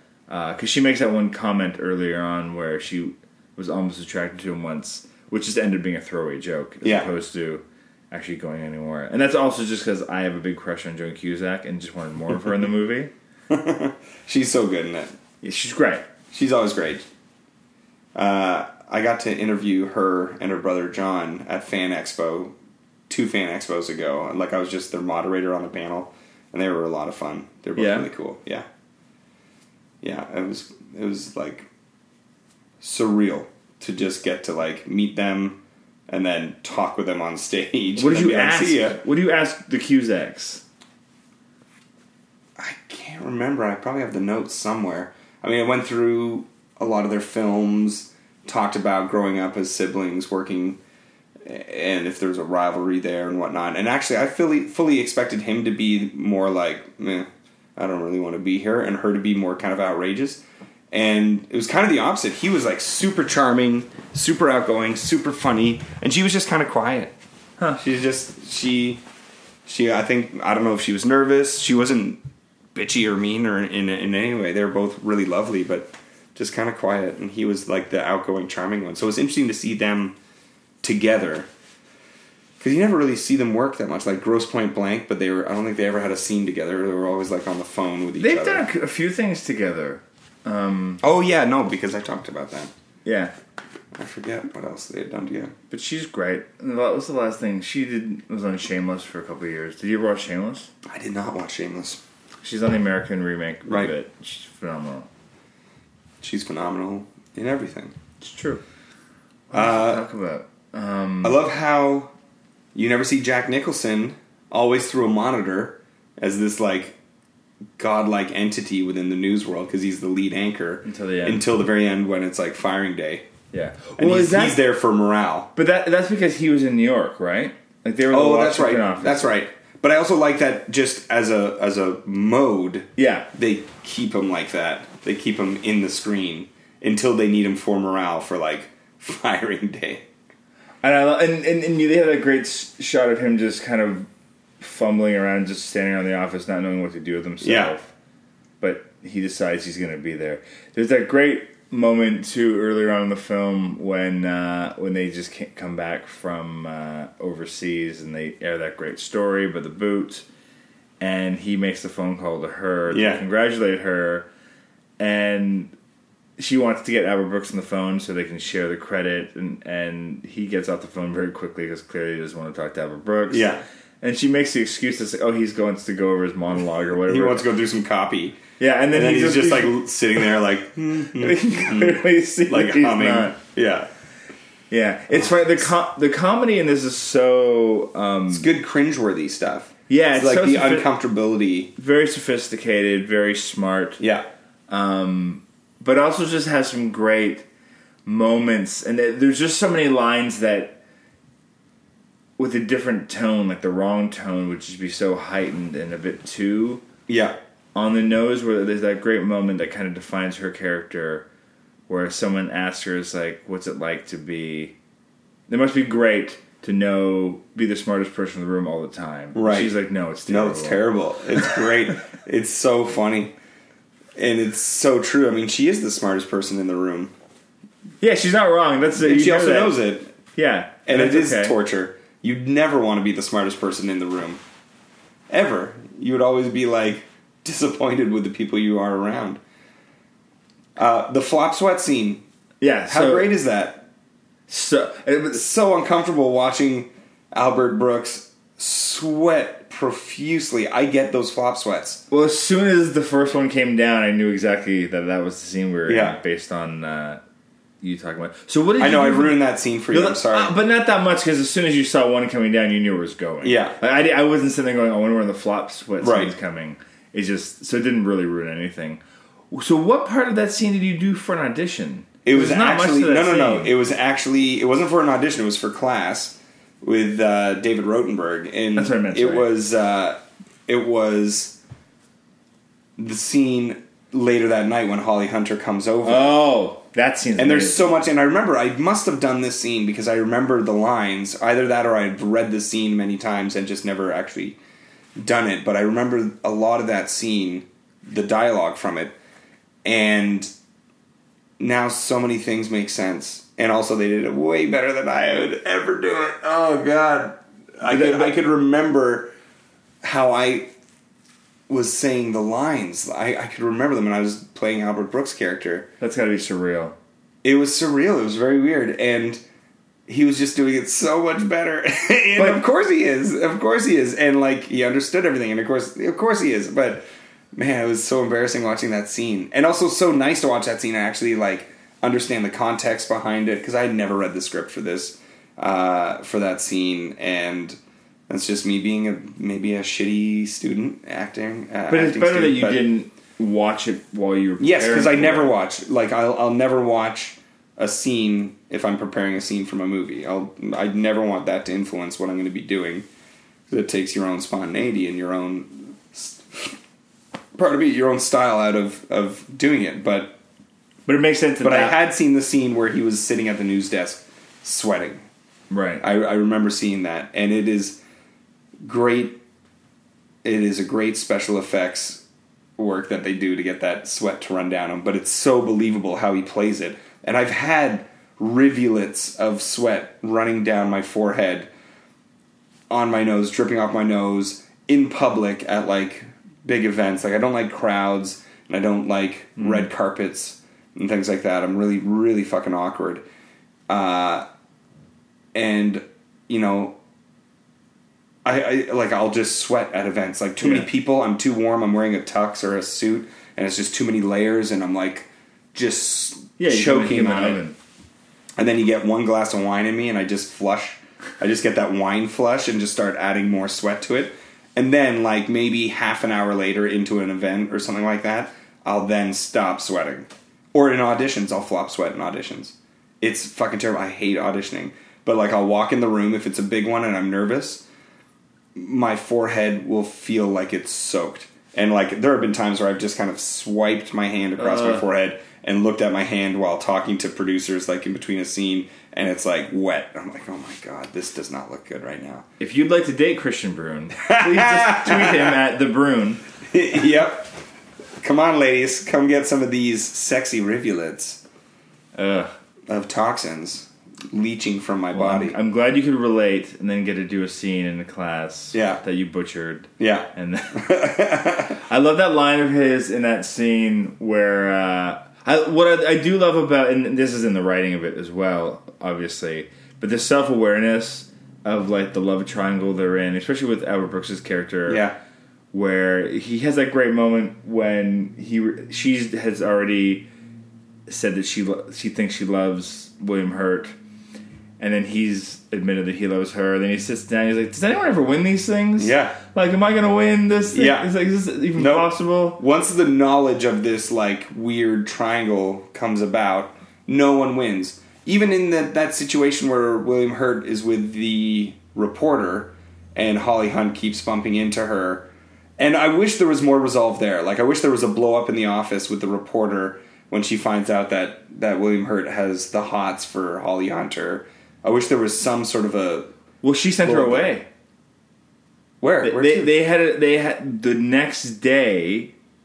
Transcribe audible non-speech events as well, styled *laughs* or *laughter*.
because Uh, she makes that one comment earlier on where she was almost attracted to him once, which just ended up being a throwaway joke as Yeah. opposed to actually going anywhere. And that's also just because I have a big crush on Joan Cusack and just wanted more of *laughs* her in the movie. she's so good in it. Yeah, she's great. She's always great. Uh, I got to interview her and her brother John at Fan Expo, two Fan Expos ago. And, Like I was just their moderator on the panel, and they were a lot of fun. They're both Yeah. really cool. Yeah, yeah. It was it was like surreal to just get to like meet them and then talk with them on stage. What did and then you be like, ask? "See ya." What do you ask the Cusacks? I can't remember. I probably have the notes somewhere. I mean, I went through a lot of their films, talked about growing up as siblings, working, and if there was a rivalry there and whatnot. And actually, I fully fully expected him to be more like, Meh, I don't really want to be here, and her to be more kind of outrageous. And it was kind of the opposite. He was like super charming, super outgoing, super funny, and she was just kind of quiet. She's just she she I think I don't know if she was nervous. She wasn't bitchy or mean or in in any way. They were both really lovely, but just kind of quiet. And he was like the outgoing, charming one. So it was interesting to see them together because you never really see them work that much. Like Gross Point Blank, but they were I don't think they ever had a scene together. They were always like on the phone with each They've other. done a c- a few things together. oh yeah, no, because I talked about that. Yeah, I forget what else they had done together. but she's great. And That was the last thing she did. Was on Shameless for a couple of years. Did you ever watch Shameless? I did not watch Shameless. She's on the American remake Right. of it. She's phenomenal. She's phenomenal in everything. It's true. What Uh, else to talk about I love how you never see Jack Nicholson always through a monitor as this like godlike entity within the news world because he's the lead anchor Until the end. until the very end when it's like firing day. yeah. And well, he's, is that? he's there for morale. But that that's because he was in New York, right? Like they were. in the Oh, that's Washington right. Office. That's right. But I also like that just as a as a mode. yeah. They keep him like that. They keep him in the screen until they need him for morale for like *laughs* firing day. And I lo- and and, and you, they had a great s- shot of him just kind of fumbling around, just standing around the office, not knowing what to do with himself. Yeah. But he decides he's going to be there. There's that great moment too earlier on in the film when uh, when they just can't come back from uh, overseas and they air that great story about the boot, and he makes the phone call to her Yeah. to congratulate her, and she wants to get Albert Brooks on the phone so they can share the credit, and and he gets off the phone very quickly because clearly he doesn't want to talk to Albert Brooks. Yeah. and she makes the excuse that's like, oh, he's going to go over his monologue or whatever. He wants to go do some copy. yeah, and then, And then he he's just *laughs* like he sitting there like can clearly see *laughs* like that *laughs* he's humming. not. Yeah, Yeah, it's right. The com- the comedy in this is so um, it's good cringeworthy stuff. yeah, It's, it's like so the sophi- uncomfortability. very sophisticated, very smart. Yeah, but also just has some great moments and there- there's just so many lines that with a different tone like the wrong tone would just be so heightened and a bit too yeah, on the nose where there's that great moment that kind of defines her character where someone asks her is like what's it like to be it must be great to know be the smartest person in the room all the time Right. she's like no it's terrible no, it's terrible. It's great. *laughs* it's so funny, and it's so true. I mean, she is the smartest person in the room. yeah she's not wrong that's it. And You she know also that. knows it, yeah and it that's is okay. torture. You'd never want to be the smartest person in the room, ever. You would always be like *laughs* disappointed with the people you are around. Uh, the flop sweat scene. Yeah. How so, great is that? So it was- It's so uncomfortable watching Albert Brooks sweat profusely. I get those flop sweats. well, as soon as the first one came down, I knew exactly that that was the scene we were in, Yeah. based on uh, you talking about. So what did I know I you do- ruined that scene for you. No, I'm sorry. uh, but not that much because as soon as you saw one coming down, you knew where it was going. Yeah. like, I, di- I wasn't sitting there going, "I wonder where the flop sweat Right. scene's coming." It just so it didn't really ruin anything. So what part of that scene did you do for an audition? It was There's not much actually to that no, no, no. scene. It was actually it wasn't for an audition. It was for class with uh, David Rotenberg, and That's what I meant, It sorry. was uh, it was the scene later that night when Holly Hunter comes over, oh, that scene. and there's so much. And I remember I must have done this scene because I remember the lines. Either that, or I've read the scene many times and just never actually done it. But I remember a lot of that scene, the dialogue from it, and now so many things make sense. And also, they did it way better than I would ever do it. Oh God, I could, I could remember how I was saying the lines. I, I could remember them, and I was playing Albert Brooks' character that's got to be surreal. it was surreal. It was very weird, and he was just doing it so much better. *laughs* and But- of course he is. Of course he is. And like he understood everything, and of course, of course he is. But man, it was so embarrassing watching that scene, and also so nice to watch that scene. and actually like understand the context behind it because I had never read the script for this uh, for that scene, and that's just me being a maybe a shitty student acting. Uh, But it's better that you didn't. didn't watch it while you were. Yes, because I preparing for never it. watch. Like I'll, I'll never watch a scene if I'm preparing a scene from a movie. I'll I never want that to influence what I'm going to be doing. 'Cause It takes your own spontaneity and your own s- part of it, your own style out of of doing it. But But it makes sense. That but I that- had seen the scene where he was sitting at the news desk sweating. right. I, I remember seeing that, and it is great. It is a great special effects work that they do to get that sweat to run down him, but it's so believable how he plays it. And I've had rivulets of sweat running down my forehead, on my nose, dripping off my nose in public at like big events. Like I don't like crowds, and I don't like Hmm. red carpets and things like that. I'm really, really fucking awkward Uh, and you know I, I like i'll just sweat at events like too Yeah. many people i'm too warm i'm wearing a tux or a suit and it's just too many layers and i'm like just yeah, you choking came out on it of it. and then you get one glass of wine in me and i just flush i just get that wine flush and just start adding more sweat to it and then like maybe half an hour later into an event or something like that i'll then stop sweating or in auditions i'll flop sweat in auditions it's fucking terrible i hate auditioning but like i'll walk in the room if it's a big one and i'm nervous my forehead will feel like it's soaked and like there have been times where i've just kind of swiped my hand across my Ugh. forehead forehead and looked at my hand while talking to producers like in between a scene and it's like wet i'm like oh my god this does not look good right *laughs* now If you'd like to date Christian Bruin, please *laughs* just tweet him at the Bruin. yep come on ladies come get some of these sexy rivulets Ugh. of toxins leaching from my Well, body I'm, I'm glad you could relate and then get to do a scene in a class Yeah. that you butchered. yeah And *laughs* then, I love that line of his in that scene where uh, I, what I, I do love about, and this is in the writing of it as well, obviously, but the self awareness of like the love triangle they're in, especially with Albert Brooks's character, yeah where he has that great moment when he she has already said that she lo- she thinks she loves William Hurt, and then he's admitted that he loves her. Then he sits down. He's like, "Does anyone ever win these things? Yeah. like, am I gonna win this? Thing? Yeah. it's like, is this even Nope. possible? once the knowledge of this like weird triangle comes about, no one wins. Even in the, that situation where William Hurt is with the reporter and Holly Hunt keeps bumping into her. And I wish there was more resolve there. Like I wish there was a blow up in the office with the reporter when she finds out that that William Hurt has the hots for Holly Hunter. I wish there was some sort of a Well, she sent her Well, away. where, They, where they, to? they had a, they had the next day.